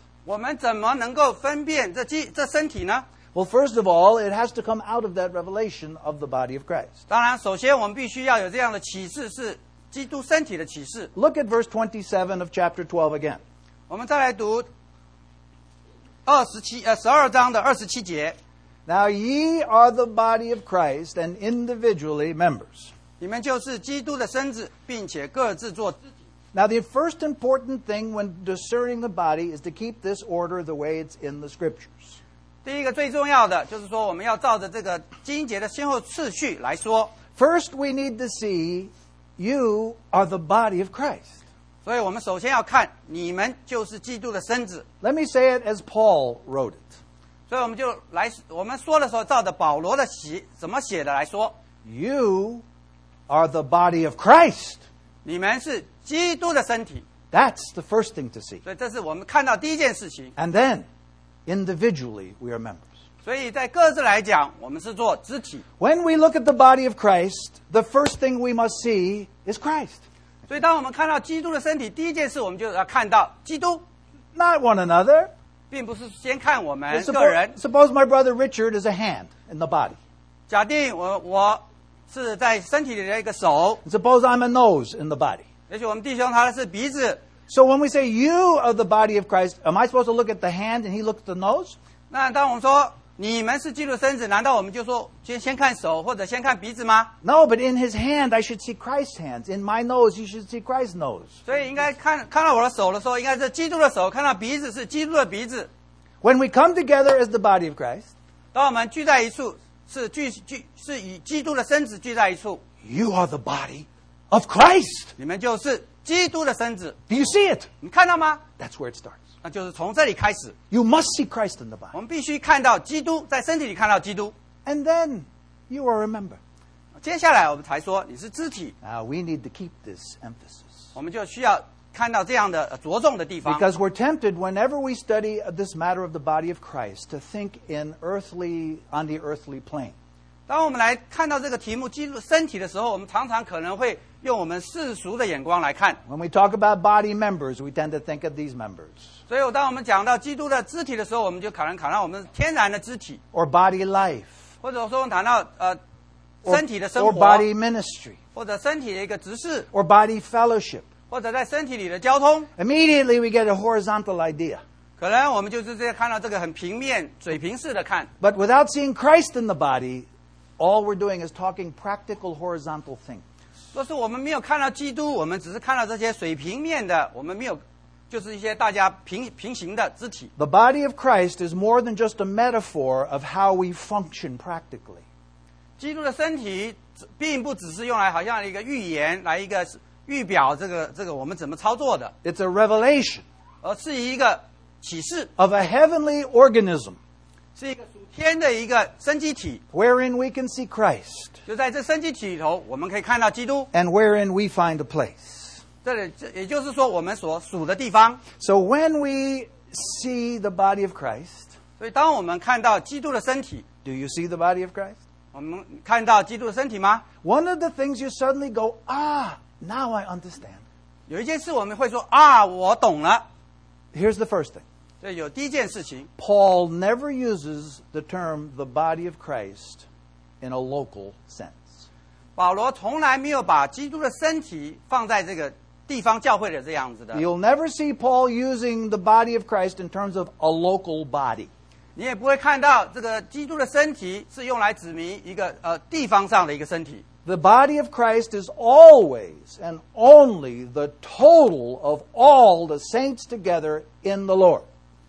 我们怎么能够分辨这基这身体呢？ Well, first of all, it has to come out of that revelation of the body of Christ. 当然，首先我们必须要有这样的启示，是基督身体的启示。 Look at verse 27 of chapter 12 again. 我们再来读二十七呃十二章的二十七节： Now, ye are the body of Christ, and individually members. 你们就是基督的身子，并且各自做自己。 Now, the first important thing when discerning the body is to keep this order the way it's in the scriptures. 第一个最重要的就是说，我们要照着这个经节的先后次序来说。 First, we need to see you are the body of Christ. 所以我们首先要看你们就是基督的身子。 Let me say it as Paul wrote it 所以我们就来，我们说的时候照着保罗的写怎么写的来说， You are the body of Christ. 你们是基督的身体。 That's the first thing to see. 所以这是我们看到第一件事情。 And then, individually, we are members. 所以在各自来讲，我们是做肢体。 When we look at the body of Christ, the first thing we must see is Christ, 所以当我们看到基督的身体，第一件事我们就要看到基督， not one another. 并不是先看我们 Suppo- 个人。 suppose my brother Richard is a hand in the body. 假定我我是在身体里的一个手， And suppose I'm a nose in the body. 也许我们弟兄他是鼻子。 So when we say you are the body of Christ, am I supposed to look at the hand and he looked at the nose? 那当我们说你们是基督的身子，难道我们就说先先看手或者先看鼻子吗？ No, but in his hand I should see Christ's hands. In my nose you should see Christ's nose. 所以应该看看到我的手的时候，应该是基督的手；看到鼻子是基督的鼻子。 When we come together as the body of Christ, 当我们聚在一处，是聚聚是与基督的身子聚在一处， you are the body of Christ. 你们就是基督的身子。 Do you see it? 你看到吗？ That's where it starts. 那就是从这里开始， You must see Christ in the 我 body. 们必须看到基督在身体里看到基督。 And then you are a member. 接下来我们才说你是肢体， Now we need to keep this emphasis. 我们就需要看到这样的呃着重的地方。 Because we're tempted whenever we study this matter of the body of Christ to think in earthly on the earthly plane. 当我们来看到这个题目“基督身体”的时候，我们常常可能会用我们世俗的眼光来看。 When we talk about body members, we tend to think of these members 所以，当我们讲到基督的肢体的时候，我们就可能谈到我们天然的肢体， or body life 或者说我们谈到呃 or, 身体的生 or 活， body ministry 或者身体的一个直视， or body fellowship. 或者在身体里的交通。 Immediately we get a horizontal idea. 可能我们就是这样看到这个很平面、水平式的看。 But without seeing Christ in the body, all we're doing is talking practical horizontal things. 若是我们没有看到基督，我们只是看到这些水平面的，我们没有，就是一些大家平平行的肢体。 The body of Christ is more than just a metaphor of how we function practically. 基督的身体只并不只是用来好像一个预言，来一个预表这个这个我们怎么操作的， It's a revelation 而是一个启示， of a heavenly organism 是一个属天的一个生机体。 wherein we can see Christ 就在这生机体里头，我们可以看到基督。 and wherein we find a place. 这里这也就是说，我们所属的地方。 So when we see the body of Christ, 所以，当我们看到基督的身体， do you see the body of Christ? 我们看到基督的身体吗？ One of the things you suddenly go, ah, now I understand. 有一件事我们会说啊，我懂了。 Here's the first thing 这有第一件事情， Paul never uses the term the body of Christ in a local sense. 保罗从来没有把基督的身体放在这个地方教会的这样子的， You'll never see Paul using the body of Christ in terms of a local body. 你也不会看到这个基督的身体是用来指明一个呃地方上的一个身体。 The body of Christ is always and only the total of all the saints together in the Lord.